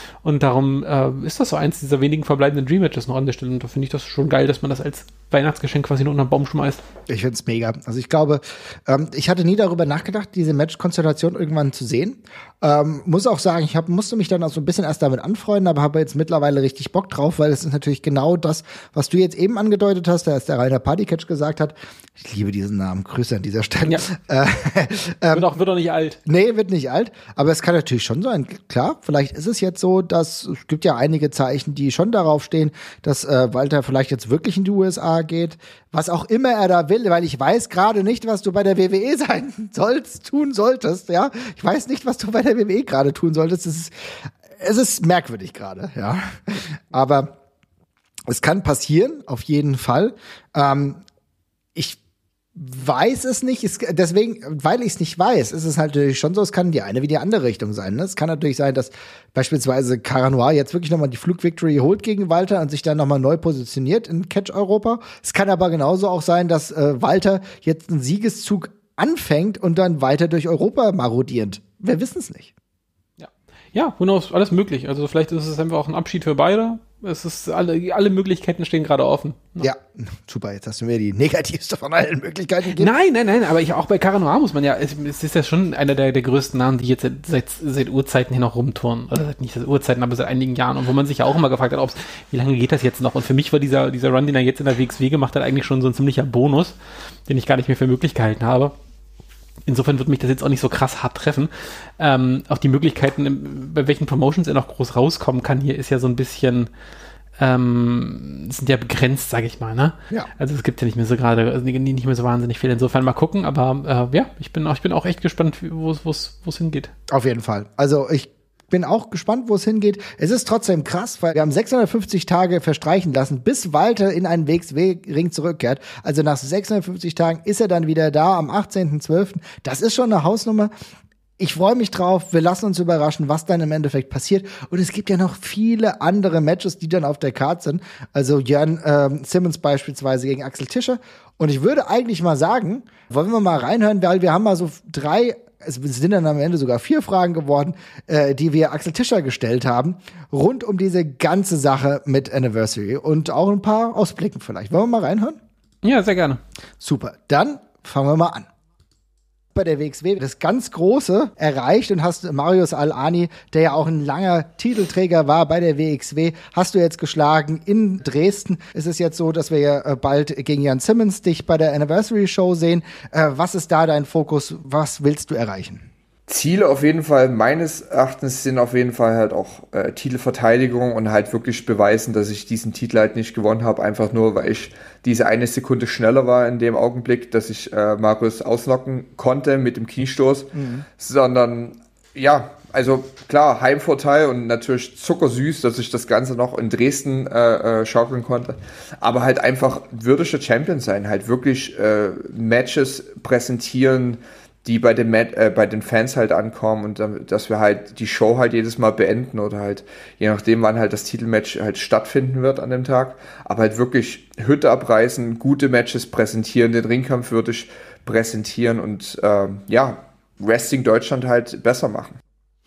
Und darum äh, ist das so eins dieser wenigen verbleibenden Dream Matches noch an der Stelle. Und da finde ich das schon geil, dass man das als Weihnachtsgeschenk quasi nur unter den Baum schmeißt. Ich finde es mega. Also ich glaube, ähm, ich hatte nie darüber nachgedacht, diese Match-Konstellation irgendwann zu sehen. Ähm, muss auch sagen, ich hab, musste mich dann auch so ein bisschen erst damit anfreunden, aber habe jetzt mittlerweile richtig Bock drauf, weil es ist natürlich genau das, was du jetzt eben angedeutet hast, da ist der Rainer Partycatch gesagt hat. Ich liebe diesen Namen. Grüße an dieser Stelle. Ja. Äh, ähm, wird, auch, wird auch nicht alt. Nee, wird nicht alt. Aber es kann natürlich schon sein. Klar, vielleicht ist es jetzt so, dass es gibt ja einige Zeichen, die schon darauf stehen, dass äh, Walter vielleicht jetzt wirklich in die USA geht, was auch immer er da will, weil ich weiß gerade nicht, was du bei der WWE sein sollst, tun solltest, ja. Ich weiß nicht, was du bei der WWE gerade tun solltest. Es ist, es ist merkwürdig gerade, ja. Aber es kann passieren, auf jeden Fall. Ähm, ich weiß es nicht. Es, deswegen, weil ich es nicht weiß, ist es halt natürlich schon so, es kann die eine wie die andere Richtung sein. Ne? Es kann natürlich sein, dass beispielsweise Caranoir jetzt wirklich nochmal die Flugvictory holt gegen Walter und sich dann nochmal neu positioniert in Catch Europa. Es kann aber genauso auch sein, dass äh, Walter jetzt einen Siegeszug anfängt und dann weiter durch Europa marodiert. Wir wissen es nicht. Ja, ja, who knows, alles möglich. Also vielleicht ist es einfach auch ein Abschied für beide es ist alle, alle Möglichkeiten stehen gerade offen. Ne? Ja, super. Jetzt hast du mir die negativste von allen Möglichkeiten gegeben. Nein, nein, nein. Aber ich, auch bei Caranoir muss man ja, es, es, ist ja schon einer der, der größten Namen, die jetzt seit, seit, seit Urzeiten hier noch rumtouren. Oder seit, nicht seit Urzeiten, aber seit einigen Jahren. Und wo man sich ja auch immer gefragt hat, ob's, wie lange geht das jetzt noch? Und für mich war dieser, dieser Run, den er jetzt in der WXW gemacht hat, eigentlich schon so ein ziemlicher Bonus, den ich gar nicht mehr für möglich gehalten habe. Insofern wird mich das jetzt auch nicht so krass hart treffen. Ähm, auch die Möglichkeiten, bei welchen Promotions er noch groß rauskommen kann, hier ist ja so ein bisschen, ähm, sind ja begrenzt, sage ich mal, ne? Ja. Also es gibt ja nicht mehr so gerade, also nicht mehr so wahnsinnig viel. Insofern mal gucken, aber äh, ja, ich bin auch, ich bin auch echt gespannt, wo es hingeht. Auf jeden Fall. Also ich bin auch gespannt, wo es hingeht. Es ist trotzdem krass, weil wir haben 650 Tage verstreichen lassen, bis Walter in einen WXW-Ring zurückkehrt. Also nach 650 Tagen ist er dann wieder da am 18.12. Das ist schon eine Hausnummer. Ich freue mich drauf. Wir lassen uns überraschen, was dann im Endeffekt passiert. Und es gibt ja noch viele andere Matches, die dann auf der Karte sind. Also Jan ähm, Simmons beispielsweise gegen Axel Tischer. Und ich würde eigentlich mal sagen, wollen wir mal reinhören, weil wir haben mal so drei es sind dann am Ende sogar vier Fragen geworden, äh, die wir Axel Tischer gestellt haben, rund um diese ganze Sache mit Anniversary und auch ein paar Ausblicken vielleicht. Wollen wir mal reinhören? Ja, sehr gerne. Super. Dann fangen wir mal an bei der WXW das ganz Große erreicht und hast Marius Al-Ani, der ja auch ein langer Titelträger war bei der WXW, hast du jetzt geschlagen. In Dresden ist es jetzt so, dass wir ja äh, bald gegen Jan Simmons dich bei der Anniversary Show sehen. Äh, was ist da dein Fokus? Was willst du erreichen? Ziele auf jeden Fall meines Erachtens sind auf jeden Fall halt auch äh, Titelverteidigung und halt wirklich beweisen, dass ich diesen Titel halt nicht gewonnen habe, einfach nur, weil ich diese eine Sekunde schneller war in dem Augenblick, dass ich äh, Markus auslocken konnte mit dem Kniestoß, mhm. sondern ja, also klar, Heimvorteil und natürlich zuckersüß, dass ich das Ganze noch in Dresden äh, äh, schaukeln konnte. Aber halt einfach würdiger Champion sein, halt wirklich äh, Matches präsentieren, die bei den, äh, bei den Fans halt ankommen und dann, dass wir halt die Show halt jedes Mal beenden oder halt, je nachdem, wann halt das Titelmatch halt stattfinden wird an dem Tag, aber halt wirklich Hütte abreißen, gute Matches präsentieren, den Ringkampf würdig präsentieren und äh, ja, Wrestling Deutschland halt besser machen.